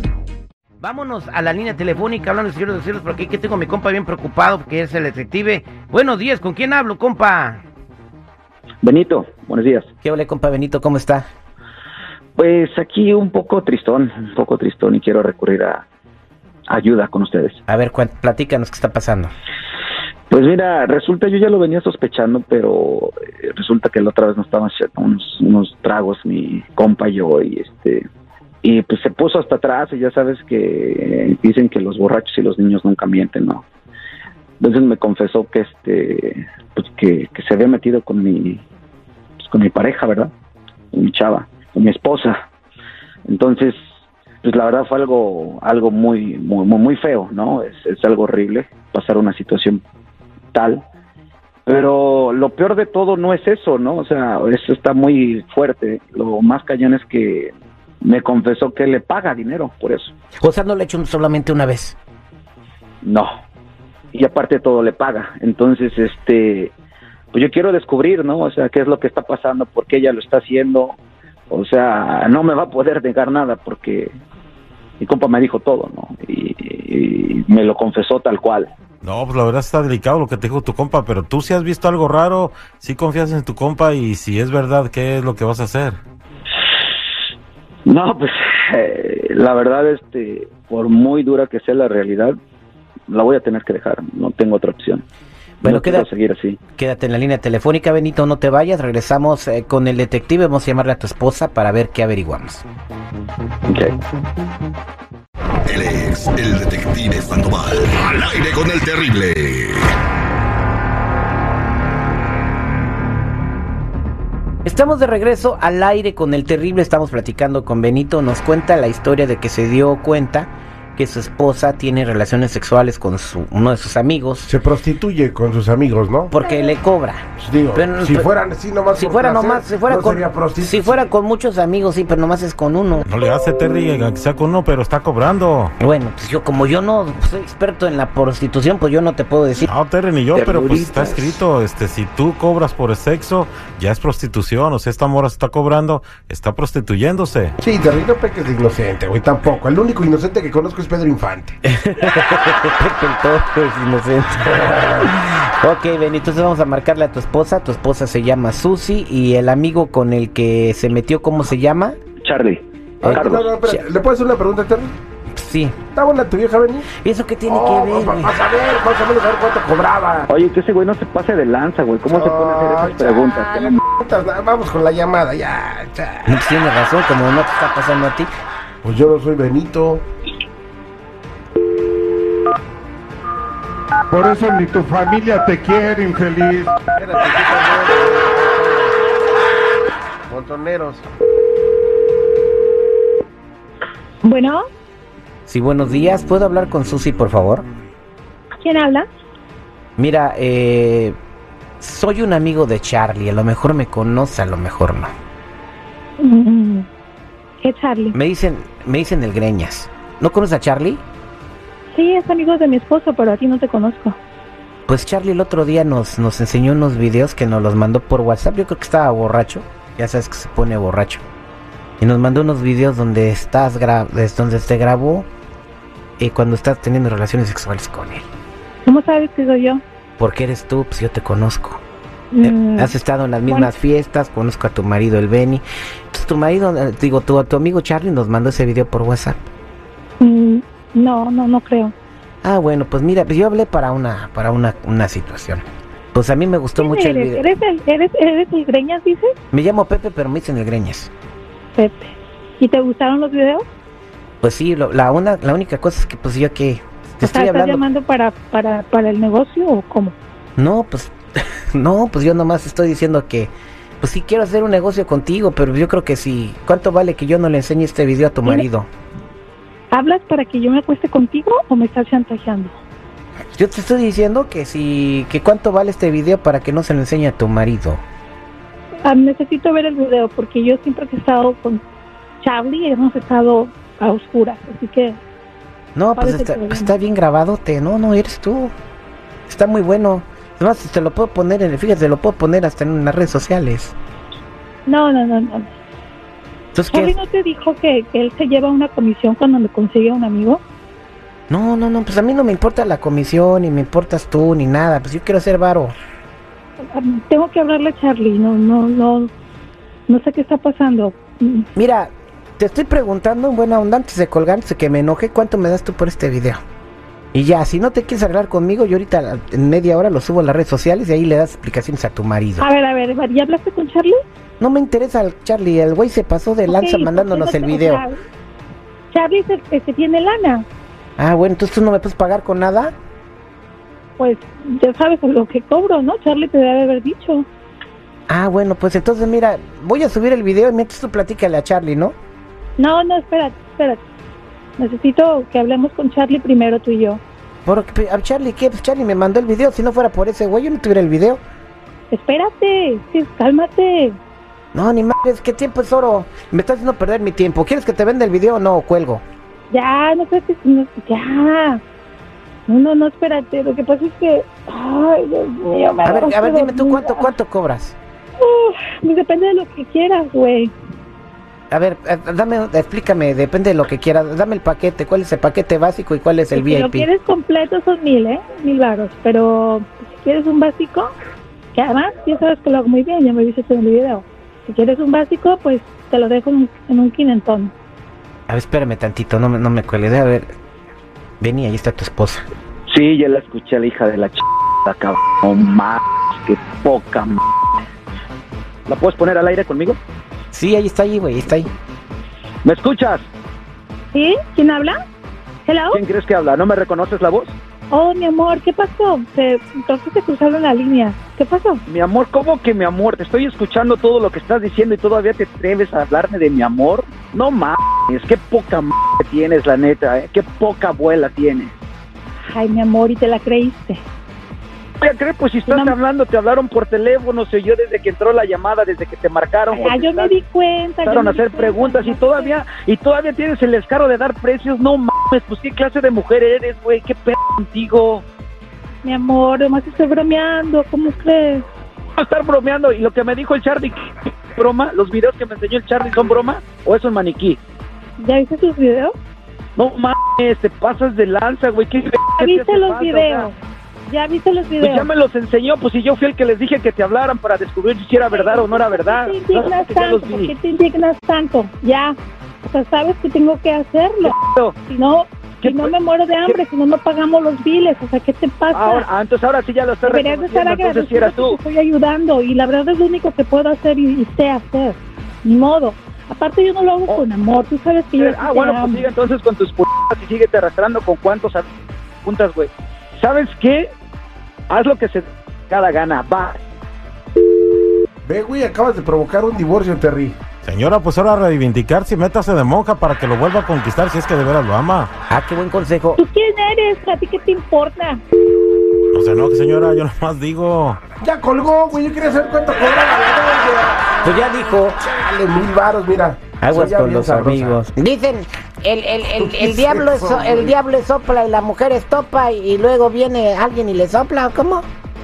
Vámonos a la línea telefónica, hablando de cielos de cielos, porque aquí tengo a mi compa bien preocupado porque es el detective. Buenos días, ¿con quién hablo, compa? Benito, buenos días. ¿Qué hola, compa Benito? ¿Cómo está? Pues aquí un poco tristón, un poco tristón y quiero recurrir a ayuda con ustedes. A ver, cuan- platícanos qué está pasando. Pues mira, resulta yo ya lo venía sospechando, pero eh, resulta que la otra vez nos estábamos echando unos, unos tragos mi compa y yo y este y pues se puso hasta atrás y ya sabes que eh, dicen que los borrachos y los niños nunca mienten, ¿no? Entonces me confesó que este pues que, que se había metido con mi pues, con mi pareja, ¿verdad? Con mi chava, con mi esposa. Entonces, pues la verdad fue algo algo muy muy muy, muy feo, ¿no? Es, es algo horrible pasar una situación tal. Pero lo peor de todo no es eso, ¿no? O sea, eso está muy fuerte. Lo más cañón es que me confesó que le paga dinero por eso. O sea, no lo he hecho un- solamente una vez. No. Y aparte todo le paga. Entonces, este, pues yo quiero descubrir, ¿no? O sea, qué es lo que está pasando, por qué ella lo está haciendo. O sea, no me va a poder negar nada porque mi compa me dijo todo, ¿no? Y, y me lo confesó tal cual. No, pues la verdad está delicado lo que te dijo tu compa, pero tú si has visto algo raro, si confías en tu compa y si es verdad, ¿qué es lo que vas a hacer? No, pues eh, la verdad, este, por muy dura que sea la realidad, la voy a tener que dejar. No tengo otra opción. Bueno, no quiero queda- seguir así. Quédate en la línea telefónica, Benito, no te vayas. Regresamos eh, con el detective. Vamos a llamarle a tu esposa para ver qué averiguamos. Ok. Él es el detective Sandoval. Al aire con el terrible. Estamos de regreso al aire con el terrible. Estamos platicando con Benito. Nos cuenta la historia de que se dio cuenta que su esposa tiene relaciones sexuales con su- uno de sus amigos Se prostituye con sus amigos, ¿no? Pues porque le cobra. Digo, Pero- si pero- fueran así nomás Si por fuera placer, nomás, si fuera, no con, sería prostituta. si fuera con muchos amigos, sí, pero nomás es con uno. No le hace Terry eh, que sea con uno, pero está cobrando. Bueno, pues yo como yo no soy experto en la prostitución, pues yo no te puedo decir. No, Terry ni yo, pero pues está Ternuritas. escrito, este, si tú cobras por el sexo, ya es prostitución, o sea, esta mora está cobrando, está prostituyéndose. Sí, Terry, no peques de inocente, güey, tampoco. El único inocente que conozco es Pedro Infante. Todo es inocente. ok, Benito, entonces vamos a marcarle a tu esposa. Tu esposa se llama Susi y el amigo con el que se metió, ¿cómo se llama? Charlie, Ah, No, Carlos, no, espérate, ¿Le puedo hacer una pregunta, Terry? Sí. ¿Está buena tu vieja, Benny? ¿Y eso qué tiene Oh, que ver, va- güey? Vas a ver, más o menos a ver cuánto cobraba. Oye, que ese güey no se pase de lanza, güey. ¿Cómo se pone a hacer Ay, esas preguntas? chale, putas, na- Vamos con la llamada, ya, ya. No, pues Tiene razón, como no te está pasando a ti. Pues yo no soy Benito. Por eso ni tu familia te quiere, infeliz. Espérate, ¿qué pasó? Montoneros. Bueno, Sí, buenos días. ¿Puedo hablar con Susi, por favor? ¿quién habla? Mira, eh, soy un amigo de Charlie. A lo mejor me conoce, a lo mejor no. Mm, Es Charlie. Me dicen, me dicen el Greñas. ¿No conoces a Charlie? Sí, es amigo de mi esposo, pero a ti no te conozco. Pues Charlie el otro día nos, nos enseñó unos videos que nos los mandó por WhatsApp. Yo creo que estaba borracho. Ya sabes que se pone borracho. Y nos mandó unos videos donde estás gra- es donde te grabó eh, cuando estás teniendo relaciones sexuales con él. ¿Cómo sabes que soy yo? Porque eres tú, pues yo te conozco. Eh, Mm, Has estado en las mismas fiestas, conozco a tu marido, el Benny. Entonces, tu marido, eh, digo, tu, tu amigo Charlie nos mandó ese video por WhatsApp. mm, No, no, no creo. Ah, bueno, pues mira, pues yo hablé para una, para una, una situación. Pues a mí me gustó mucho el eres? video. ¿Eres el, eres, eres el Greñas, dices? Me llamo Pepe, pero me dicen el Greñas. Pepe. ¿Y te gustaron los videos? Pues sí, lo- la, una, la única cosa es que pues yo que te O sea, estoy ¿estás hablando. llamando para, para, para el negocio o cómo? No, pues no, pues yo nomás estoy diciendo que pues sí quiero hacer un negocio contigo, pero yo creo que sí. ¿Cuánto vale que yo no le enseñe este video a tu Mira. marido? ¿Hablas para que yo me acueste contigo o me estás chantajeando? Yo te estoy diciendo que sí, que cuánto vale este video para que no se lo enseñe a tu marido. Ah, necesito ver el video porque yo siempre que he estado con Charlie hemos estado a oscuras, así que No, ¿Cuál pues es el está, problema? está bien grabadote, no, no eres tú. Está muy bueno. Además, te lo puedo poner en, fíjate, lo puedo poner hasta en las redes sociales. no, no, no, no. Entonces, ¿qué Charlie es? no te dijo que, que él se lleva una comisión cuando me consigue un amigo. No, no, no, pues a mí no me importa la comisión, ni me importas tú, ni nada. Pues yo quiero ser varo. Am- Tengo que hablarle a Charlie, no, no, no, no sé qué está pasando. Mm, Mira, te estoy preguntando en buena onda antes de colgar, antes de que me enoje, ¿cuánto me das tú por este video? Y ya, si no te quieres arreglar conmigo, yo ahorita la- en media hora lo subo a las redes sociales y ahí le das explicaciones a tu marido. A ver, a ver, ¿ya hablaste con Charlie? No me interesa, el Charlie, el güey se pasó de lanza Ok, ¿y por mandándonos qué el no te- o video. sea, Charlie es el que se tiene lana. Ah, bueno, entonces tú no me puedes pagar con nada. Pues ya sabes lo que cobro, ¿no? Charlie te debe haber dicho. Ah, bueno, pues entonces mira, voy a subir el video y mientras tú platícale a Charlie, ¿no? No, no, espérate, espérate. Necesito que hablemos con Charlie primero tú y yo. Porque a Charlie, ¿qué? Pues Charlie me mandó el video, si no fuera por ese güey yo no tuviera el video. Espérate, sí, cálmate. No, ni madres, que tiempo es oro. Me estás haciendo perder mi tiempo. ¿Quieres que te venda el video o no? Cuelgo. Ya, no sé si... no- ya. No, no, no, espérate. Lo que pasa es que... Ay, Dios mío, me A ver, a ver, agarraste dime tú dormida. cuánto, cuánto cobras. Pues depende de lo que quieras, güey. A ver, eh, dame, explícame, depende de lo que quieras. Dame el paquete, cuál es el paquete básico y cuál es el Si lo VIP. quieres completo son mil, ¿eh? Mil varos. Pero si quieres un básico, que además ya sabes que lo hago muy bien, ya me viste en el video. Si quieres un básico, pues te lo dejo en, en un quinentón. A ver, espérame tantito, no me, no me cuelgues. A ver, ven y ahí está tu esposa. Sí, ya la escuché a la hija de la ch... cabrón. No más, qué poca m... ¿La puedes poner al aire conmigo? Sí, ahí está ahí, güey, ahí está ahí. ¿Me escuchas? ¿Sí? ¿Quién habla? ¿Hello? ¿Quién crees que habla? ¿No me reconoces la voz? Oh, mi amor, ¿qué pasó? Se, entonces se cruzaron la línea. ¿Qué pasó? Mi amor, ¿cómo que mi amor? Te estoy escuchando todo lo que estás diciendo y todavía te atreves a hablarme de mi amor. No mames, qué poca m... tienes, la neta, ¿eh? Qué poca abuela tienes. Ay, mi amor, y te la creíste. Voy a creer, pues si estás No. hablando, te hablaron por teléfono, se oyó desde que entró la llamada, desde que te marcaron. Ay, Ah, yo me contestaste. di cuenta. yo empezaron me a di hacer cuenta, preguntas y no sé. todavía y todavía tienes el descaro de dar precios. No mames, pues qué clase de mujer eres, güey, qué pedo contigo. Mi amor, nomás estoy bromeando, ¿cómo crees? No estar bromeando y lo que me dijo el Charlie, ¿qué broma, los videos que me enseñó el Charlie son broma o es un maniquí. ¿Ya viste sus videos? No mames, te pasas de lanza, güey, qué pedo ¿Ya te viste hace los falta, o videos? sea, ¿Ya viste los pues ya videos? me los enseñó, pues si yo fui el que les dije que te hablaran para descubrir si era verdad o no era verdad. ¿Por qué te indignas Ya los tanto? ¿Por vi. qué te indignas tanto? Ya. O sea, sabes que tengo que hacerlo. pedo? Si no, ¿Qué si no pe- me muero de hambre, si no, no pagamos los biles. O sea, ¿qué te pasa? Ahora, ah, entonces ahora sí ya lo estás Deberías de estar reconociendo, entonces si agradecido eras tú. que te estoy ayudando. Y la verdad es lo único que puedo hacer y, y sé hacer. Ni modo. Aparte, yo no lo hago Oh. con amor. Tú sabes que yo sí Ah, te bueno, amo. pues sigue entonces con tus putas y síguete arrastrando con cuántos a- puntas, güey. ¿Sabes qué? Haz lo que se cada gana, va. Ve, güey, acabas de provocar un divorcio, Terry. Señora, pues ahora reivindicarse y métase de monja para que lo vuelva a conquistar si es que de veras lo ama. Ah, qué buen consejo. ¿Tú quién eres? ¿A ti qué te importa? No se enoje, señora, yo nomás digo. Ya colgó, güey. Yo quería saber cuánto cobraba la doña. Pues ya dijo. Dale, mil varos, mira. Soy Aguas ya con bien los sabrosa. amigos. Dicen, el, el, el, el ¿Qué diablo es es, eso, so- el güey? diablo es sopla y la mujer es topa y, y luego viene alguien y le sopla, ¿o cómo?